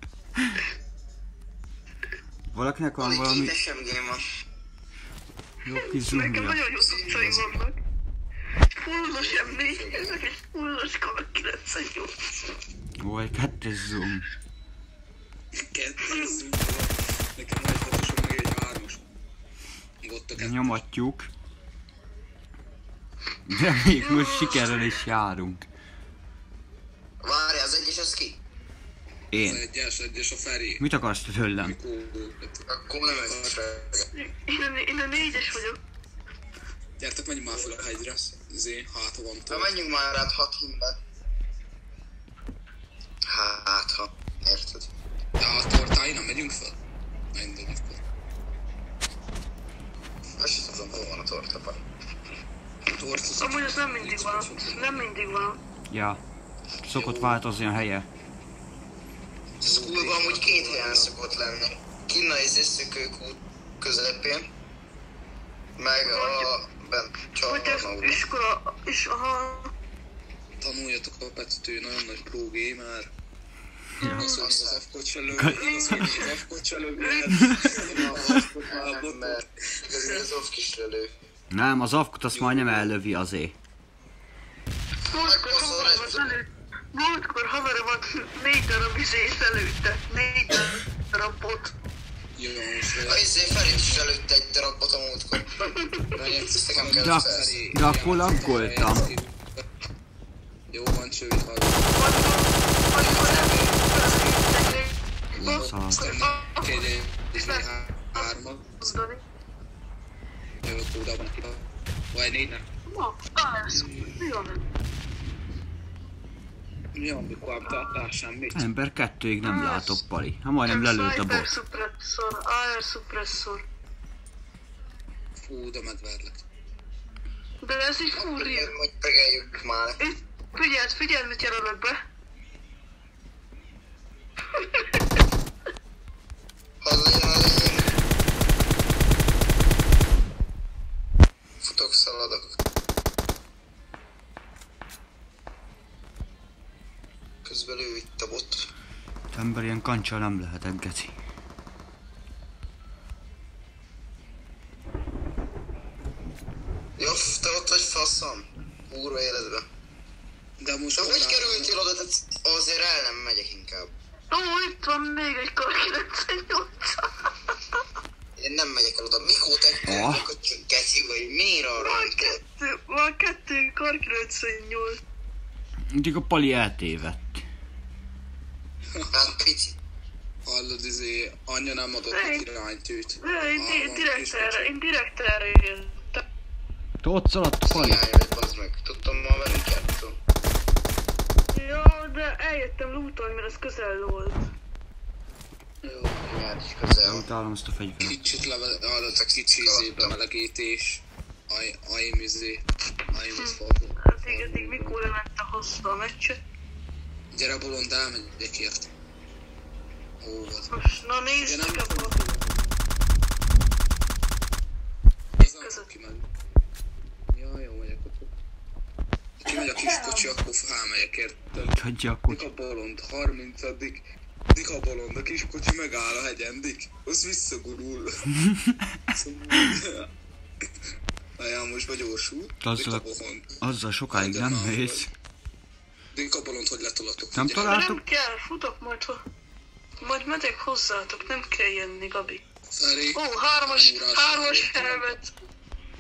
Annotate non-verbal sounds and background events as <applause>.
Valakinek van valami egy SMG van. jó kis Nekem zoomja? nagyon jó cuccai vannak. Fullos M4, ezek egy fullos kar 98. Ó, egy kettes zoom. Kettes zoom. Nekem van egy hatosom, meg egy hármas. Ott a kettő. Nyomatjuk. De még most sikerrel is járunk. Várj, az egyes az ki? Az Én. egyes, egyes a Feri. Mit akarsz tőlem? Akkor nem frege. Én a, én a négyes vagyok. gyertek, menjünk már fel a hegyre. Zé, hát ha van Na tól. menjünk már át hat himbe. Hát ha, érted. De a tortáin nem megyünk fel? Mindegy, tudom, hol van a tortapa. Amúgy az nem mindig van, nem mindig van. Ja. Szokott változni a helye. Schoolban amúgy két helyen szokott lenni. Kinn a izé szökőkút közepén, meg a bent Hogy ez családban. iskola, és aha, Tanuljatok a Petitő, nagyon nagy pro gamer. Az, az lövi, Ka- az, lövi, Nem, mert az off kis lelő. Nem, az afkot azt majd nem ellövi azért. múltkor elő, múltkor haveromat négy darab izét előtte, négy darab bot. A izé Ferit is előtt egy darabot a múltkor. De, akkor laggoltam. Jó van, csőt hallgatom. 26. Vagy négynek? Ma, persze. Mi van? Mi van, mikor nem tartál semmit? Ember kettőig nem látok, Pali. Ha majdnem lelőtt a bot. Air suppressor, air suppressor. Fú, de medvedlek. De ez egy kurrier. Hogy tegeljük már. Figyeld, figyelmet jelölök be. Közben ő itt a bot. Ember ilyen kancsal nem lehetett, geci. Jó, te ott vagy faszom. Úrva életbe. De most Csak hogy kerültél oda, tehát azért el nem megyek inkább. Ó, itt van még egy kar 98. Én nem megyek el oda. Mikor te Ah. ah. csak geci vagy, miért arra Van kettő, van kettő kar 98. Úgyhogy a Pali eltévedt. Hát pici. Hallod, izé, anyja nem adott neki iránytűt. Én, direkt erre, én direkt erre jöttem. Te ott szaladt a Pali. Bazd meg. Tudtam ma velünk játszom. Ja, de eljöttem lootolni, mert ez közel volt. Jó. Is közel. Utálom ezt a fegyvert. Kicsit leve, hallod, a kicsi izé, bemelegítés. Aj, aim izé, aim az fogó. Addig, addig mikor lement a hosszú a meccset. Gyere bolond, elmegyek ért. Most, na nézd csak a tudom. bot. Ez nem között. fog kimenni. Ja, jó megyek ott. Ha kimegy a kis kocsi, akkor felmegyek érted. Hagyja akkor. Dik a bolond, 30 Dik a bolond, a kis kocsi megáll a hegyen, Dik. Az visszagurul. <laughs> Aján, most vagy gyorsul. Azzal Dik a a-. Azzal sokáig nem mész. Dik a bolond, hogy letolatok. Nem Gyere. talál- De Látok. nem kell, futok majd, ho- majd megyek hozzátok, nem kell jönni, Gabi. Feri. Ó, hármas, hármas helmet.